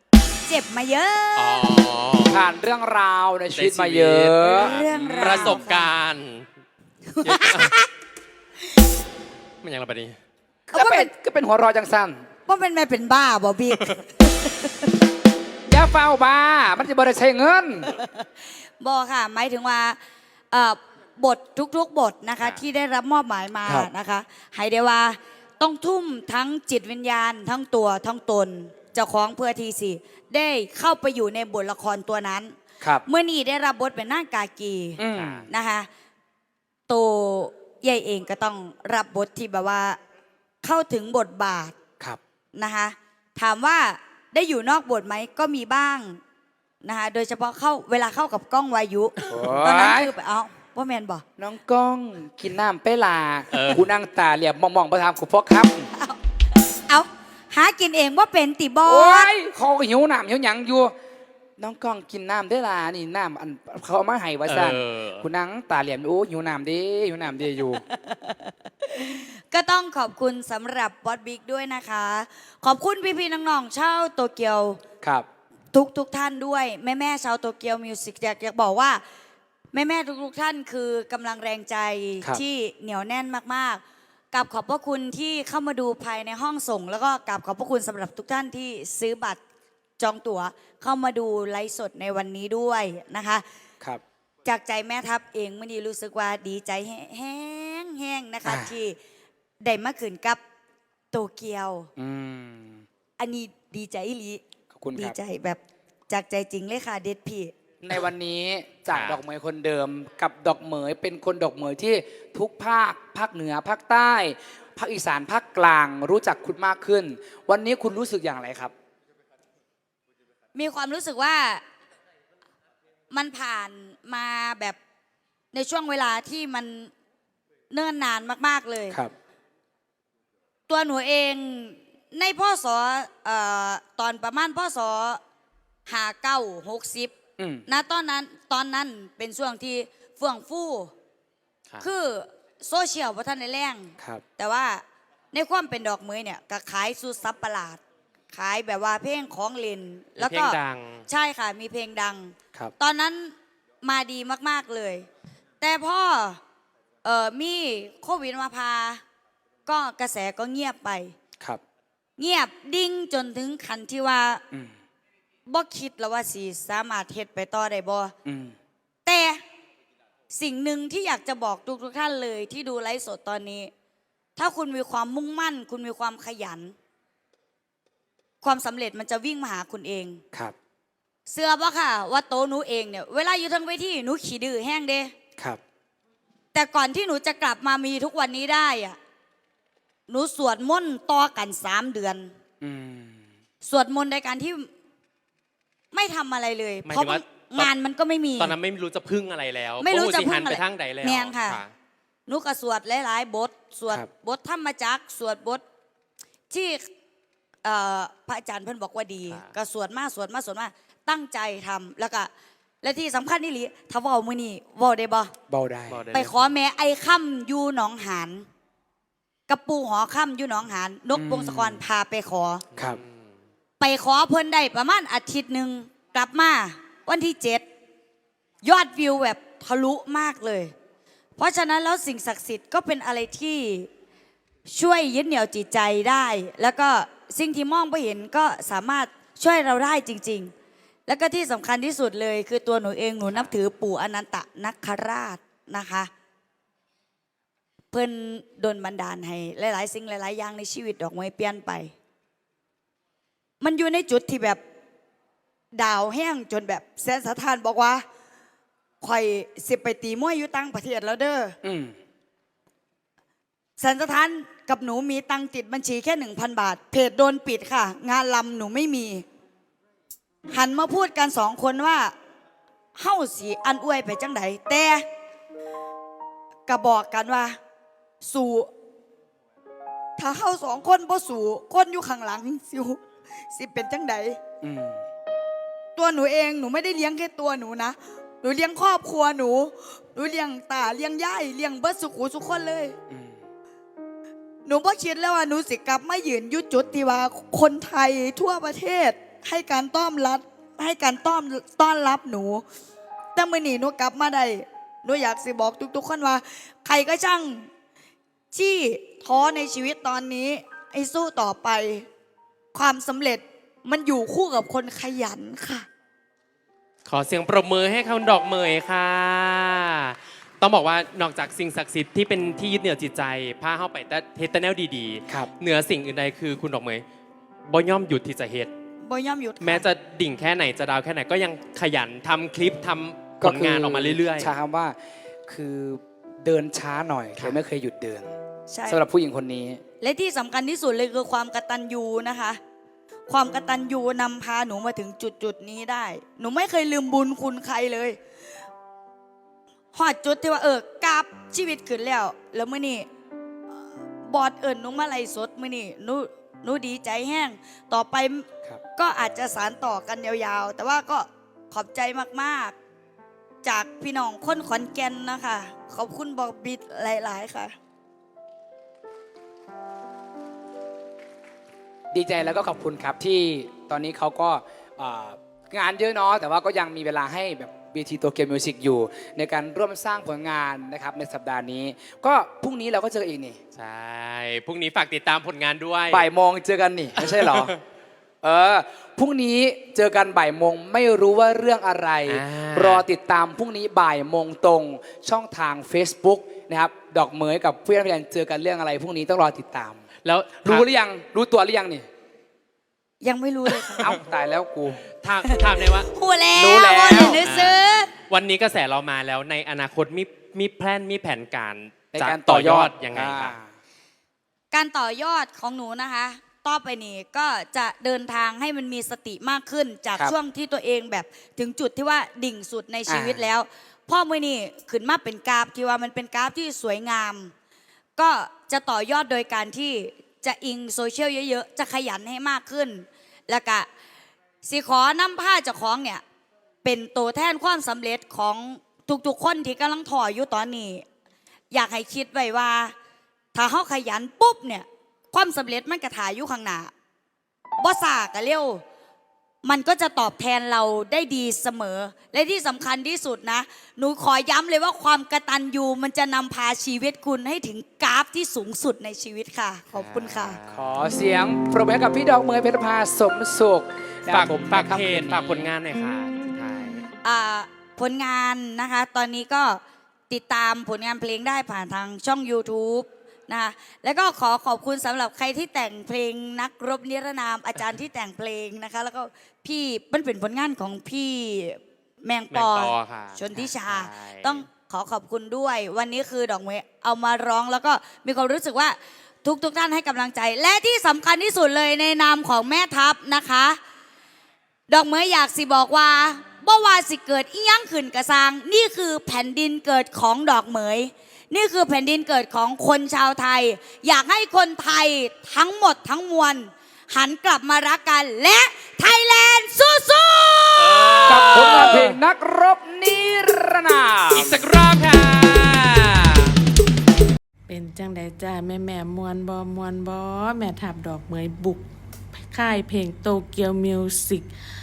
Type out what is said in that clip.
เจ็บมาเยอะ อ๋อ ผ่านเรื่องราวในชีวิตมาเยอะ เรื่องราว ประสบการณ์เยอะ มันยังไงบัดนี้เขาก็ว่าเป็เป็นนก็เป็นหัวเรอจังสั้นว่าเป็นแม่เป็นบ้าบอบิ๊ก อย่าเฝ้าบ้า มันจะบริใช้เงิน บอค่ะ หมายถึงว่าเอ่อบททุกๆบทนะคะครับที่ได้รับมอบหมายมาครับ นะคะให้ได้ว่าต้องทุ่มทั้งจิตวิญญาณ ทั้งตัวทั้งตนเจ้าของเพื่อทีสิได้เข้าไปอยู่ในบทละครตัวนั้น ครับ เมื่อนี้ได้รับบทเป็นนางกากีอืม นะคะตัว ใหญ่เองก็ต้องรับบทที่แบบว่าเข้าถึงบทบาทครับนะคะถามว่าได้อยู่นอกบทไหมก็มีบ้างนะคะโดยเฉพาะเข้าเวลาเข้ากับกล้องวายุโอ้ตอนนั้นยคือแบบเอ้าว่าแมนบอกน้องก้องกินน้ำไปลาเออกูนั่งตาเหลียบมองๆประทามกูพ่อครับเอาหากินเองว่าเป็นติบอโอ้สยเขาก็หิวน้ำหิวหยังอยู่ น้องก้องกินน้ำได้ลานี่น้ำอันเขาเอามาให้ไว้สั่นเออกูนั่งตาเหลียบโอ้หิวน้ำเดิหิวน้ำเดิอยู่ ก็ต้องขอบคุณสำหรับบอสบิ๊กด้วยนะคะ ขอบคุณพี่ๆน้องๆชาวโตเกียว ครับ ทุกทุกๆท่านด้วย แม่แม่ๆชาวโตเกียวมิวสิกอยากจะบอกว่า แม่แม่ๆทุกๆท่านคือกำลังแรงใจครับ ที่เหนียวแน่นมากๆกับขอบพระคุณที่เข้ามาดูภายในห้องส่ง แล้วก็กับขอบพระคุณสำหรับทุกท่านที่ซื้อบัตร จองตั๋วเข้ามาดูไลฟ์สดในวันนี้ด้วยนะคะ ครับ จากใจแม่ทัพเองมื่อนี้รู้สึกว่าดีใจแห้งๆแห้งๆนะคะอ่า ที่ได้มาขืนกับโตเกียว อืมอันนี้ดีใจอีหลีขอบคุณดีครับ ใจแบบจากใจจริงเลยค่ะเด็ดพี่ ในวันนี้จากครับ ดอกเหมยคนเดิมกับดอกเหมยเป็นคนดอกเหมยที่ทุกภาค ภาคเหนือภาคใต้ ภาคอีสานภาคกลางรู้จักคุณมากขึ้น วันนี้คุณรู้สึกอย่างไรครับ มีความรู้สึกว่ามันผ่านมาแบบในช่วงเวลาที่มันเนิ่นนานมาก ๆ เลย ครับ ตัวหนูเองในพ่อสอเอ่อตอนประมาณพ่อสอหาเก้าหกสิบอืมณตอนนั้นตอนนั้นเป็นช่วงที่เฟื่องฟู่ครับ คือโซเชียลพระท่านในแรง ครับ แต่ว่าในความเป็นดอกเมยเนี่ยก็ขายสูตรซับประหลาด ขายแบบว่าเพลงของเล่นแล้วเพลก็งดัง ใช่ค่ะ มีเพลงดัง ครับ ตอนนั้นมาดีมากๆเลย แต่พ่อเอ่อมีโควิดมาพา ก็กระแสก็เงียบไป ครับ เงียบดิ้งจนถึงขันที่ว่าอืมบ่คิดแล้วว่าสิสามารถเฮ็ดไปต่อได้บ่อืมแต่สิ่งหนึ่งที่อยากจะบอกทุกทุกๆท่านเลยที่ดูไลฟ์สดตอนนี้ ถ้าคุณมีความมุ่งมั่น คุณมีความขยัน ความสำเร็จมันจะวิ่งมาหาคุณเอง ครับ เสื้อปะค่ะ ว่าโตหนูเองเนี่ยเวลาอยู่ทั้งเวทีหนูขี้ดื้อแห้งเด้ครับ แต่ก่อนที่หนูจะกลับมามีทุกวันนี้ได้อะหนูสวดมนต์ต่อกันสามเดือน อืม สวดมนต์ในการที่ไม่ทำอะไรเลย หมายเพราะถึงว่า งานมันก็ไม่มี ตอนนั้นไม่รู้จะพึ่งอะไรแล้วไม่รู้จะบ่สิหันพึ่งอะไรไปทางใดแล้วแม่นค่ะนุกก็สวดหลาย ๆ บท สวดครับ บทธรรมจักรสวดบท ที่ เอ่อพระอาจารย์เพิ่นบอกว่าดีก็สวดมาสวดมาสวดมาตั้งใจทำแล้วก็และที่สำคัญนี่หลีถ้าเว้ามื้อนี้เว้าได้บ่ เบาได้บอกด้ไปเลยขอแม่ไอ้ค่ำอยู่หนองหานกับปูหอค่ำอยู่หนองหานนกอืมพงศกรพาไปขอ ครับไปขอเพิ่นได้ประมาณอาทิตย์หนึ่งกลับมา วันที่เจ็ดยอดวิวแบบทะลุมากเลย เพราะฉะนั้นแล้วสิ่งศักดิ์สิทธิ์ก็เป็นอะไรที่ช่วยยึดเหนี่ยวจิตใจได้ แล้วก็ สิ่งที่มองไม่เห็นก็สามารถช่วยเราได้จริง ๆ แล้วก็ที่สำคัญที่สุดเลย คือตัวหนูเองหนูนับถือปู่อนันตนักคราชนะคะ เพิ่นโดนบันดาลให้ หลาย ๆ สิ่งหลาย ๆ อย่างในชีวิตดอกไม้เปลี่ยนไป มันอยู่ในจุดที่แบบดาวแห้งจนแบบแสนสถานบอกว่าข่อยสิไปตีมวยอยู่ต่างประเทศแล้วเด้ออ สนสถานกับหนูมีตังค์ติดบัญชีแค่หนึ่งพันบาท เพจโดนปิดค่ะ งานลำหนูไม่มี หันมาพูดกันสองคนว่าเฮ้าสีอันอวยไปจังไดแต่กระบอกกันว่า สู่ถ้าเฮาสองคนบ่สู่คนอยู่ข้างหลังสิวสิเป็นจังไดอืมตัวหนูเองหนูไม่ได้เลี้ยงแค่ตัวหนูนะหนูเลี้ยงครอบครัวหนูหนูเลี้ยงตาเลี้ยงยายเลี้ยงเบิดสุขุสุขคนเลยอืม หนูบ่คิดแล้วว่าหนูสิกลับมายืนยุดจุดที่ว่าคนไทยทั่วประเทศให้การต้อนรับให้การต้อนต้อนรับหนู แต่มื่อนี้หนูกลับมาได้หนูอยากสิบอกทุก ๆ คนว่า ใครก็ช่างที่ท้อในชีวิตตอนนี้ไอ้สู้ต่อไป ความสำเร็จมันอยู่คู่กับคนขยันค่ะ ขอเสียงปรบมือให้คุณดอกเหมยค่ะ ต้องบอกว่านอกจากสิ่งศักดิ์สิทธิ์ที่เป็นที่ยึดเหนี่ยวจิตใจพาเข้าไปแต่เฮดแต่แนวดีครับ ๆ เหนือสิ่งอื่นใดคือคุณดอกเหมยบ่ย่อมหยุดที่จะเฮ็ดบ่ย่อมหยุดค่แม้จะดิ่งแค่ไหนจะดาวแค่ไหนก็ยังขยันทำคลิปทำผลงานออกมาเรื่อย ใช้คำว่าคือเดินช้าหน่อยครับแต่ไม่เคยหยุดเดินใช่สำหรับผู้หญิงคนนี้ และที่สำคัญที่สุดเลยคือความกตัญญูนะคะ ความกตัญญูนำพาหนูมาถึงจุดจุดๆนี้ได้ หนูไม่เคยลืมบุญคุณใครเลย หอดจุดที่ว่าเออกราบชีวิตขึ้นแล้ว แล้วมื่อนี้บอดเอิญหนูมาไล่สดมื่อนี้หนูหนูดีใจแห้งต่อไปครับก็อาจจะสารต่อกันยาวๆ แต่ว่าก็ขอบใจมากๆ จากพี่น้องคนขอนแก่นนะคะ ขอบคุณบอกบิดหลาย ๆ ค่ะ ดีใจแล้วก็ขอบคุณครับที่ตอนนี้เขาก็เอ่องานเยอะเนาะแต่ว่าก็ยังมีเวลาให้แบบ บีทีตัวเกมมิวสิกอยู่ ในการร่วมสร้างผลงานนะครับในสัปดาห์นี้ ก็พรุ่งนี้เราก็เจออีกนี่ๆใช่พรุ่งนี้ฝากติดตามผลงานด้วย บ่ายโมงเจอกันนี่ ไม่ใช่เหรอ เออพรุ่งนี้เจอกันบ่ายโมงไม่รู้ว่าเรื่องอะไร อ่ารอติดตามพรุ่งนี้บ่ายโมงตรง ช่องทาง Facebook นะครับดอกเหมยกับเพื่อนพยานเจอกันเรื่องอะไรพรุ่งนี้ต้องรอติดตาม แล้วรู้หรือยังรู้ตัวหรือยังนี่ ยังไม่รู้เลยค่ะ เอ้าตายแล้วกู ถามถามเลยว่าพูดแล้วรู้แล้ว ว่าเดี๋ยวนึกซื้อ วันนี้กระแสเรามาแล้วในอนาคตมีมีแพลนมีแผนการในจะการต่ต่ออยยออดดยังไงครับ อ่า การต่อยอดของหนูนะคะ ต่อไปนี้ก็จะเดินทางให้มันมีสติมากขึ้นจากครับช่วงที่ตัวเองแบบถึงจุดที่ว่าดิ่งสุดในชีวิตอ่าแล้ว พ่อมือนี่ขึ้นมาเป็นกราฟที่ว่ามันเป็นกราฟที่สวยงาม ก็จะต่อยอดโดยการที่จะอิงโซเชียลเยอะๆ จะขยันให้มากขึ้น แล้วก็ สิขอนำผ้าจากของเนี่ย เป็นตัวแทนความสำเร็จของทุกๆคนที่กำลังถอยอยู่ตอนนี้ อยากให้คิดไว้ว่า ถ้าเขาขยันปุ๊บเนี่ย ความสำเร็จมันกระถายอยู่ข้างหน้าบ่สากะเร็วมันก็จะตอบแทนเราได้ดีเสมอ และที่สำคัญที่สุดนะ หนูขอย้ำเลยว่าความกระตันยูมันจะนำพาชีวิตคุณให้ถึงกราฟที่สูงสุดในชีวิตค่ะ ขอบคุณค่ะ ขอเสียงปรบมือให้กับพี่ดอกเมยเพชรพาสมสุข ฝารักบผมฝากในค่ำเพคืจนนี้ฝากผลงานหน่อยค่ะสุดท้าย อ่าผลงานนะคะ ตอนนี้ก็ติดตามผลงานเพลงได้ผ่านทางช่อง YouTube นะคะแล้วก็ขอขอบคุณสำหรับใครที่แต่งเพลงนักรบนิรนามอาจารย์ที่แต่งเพลงนะคะ แล้วก็พี่มันเป็นผลงานของพี่แมงปอแมงปอค่ะชนทิชา ใช่ ต้องขอขอบคุณด้วย วันนี้คือดอกไม้เอามาร้องแล้วก็มีความรู้สึกว่าทุกทุกๆท่านให้กำลังใจ และที่สำคัญที่สุดเลยในนามของแม่ทัพนะคะ ดอกเมยอยากสิบอกว่าบ่ว่าสิเกิดอีหยังขึ้นกระซางนี่คือแผ่นดินเกิดของดอกเหมย นี่คือแผ่นดินเกิดของคนชาวไทย อยากให้คนไทยทั้งหมดทั้งมวลหันกลับมารักกันและไทยแลนด์สู้ๆกับผลงานเพลงนักรบนิรนามอีกสักรอบค่ะ เป็นจังไดจ้าแม่แม่มวนบอมวนบอแม่ทับดอกเหมยบุกค่ายเพลงโตเกียวมิวสิก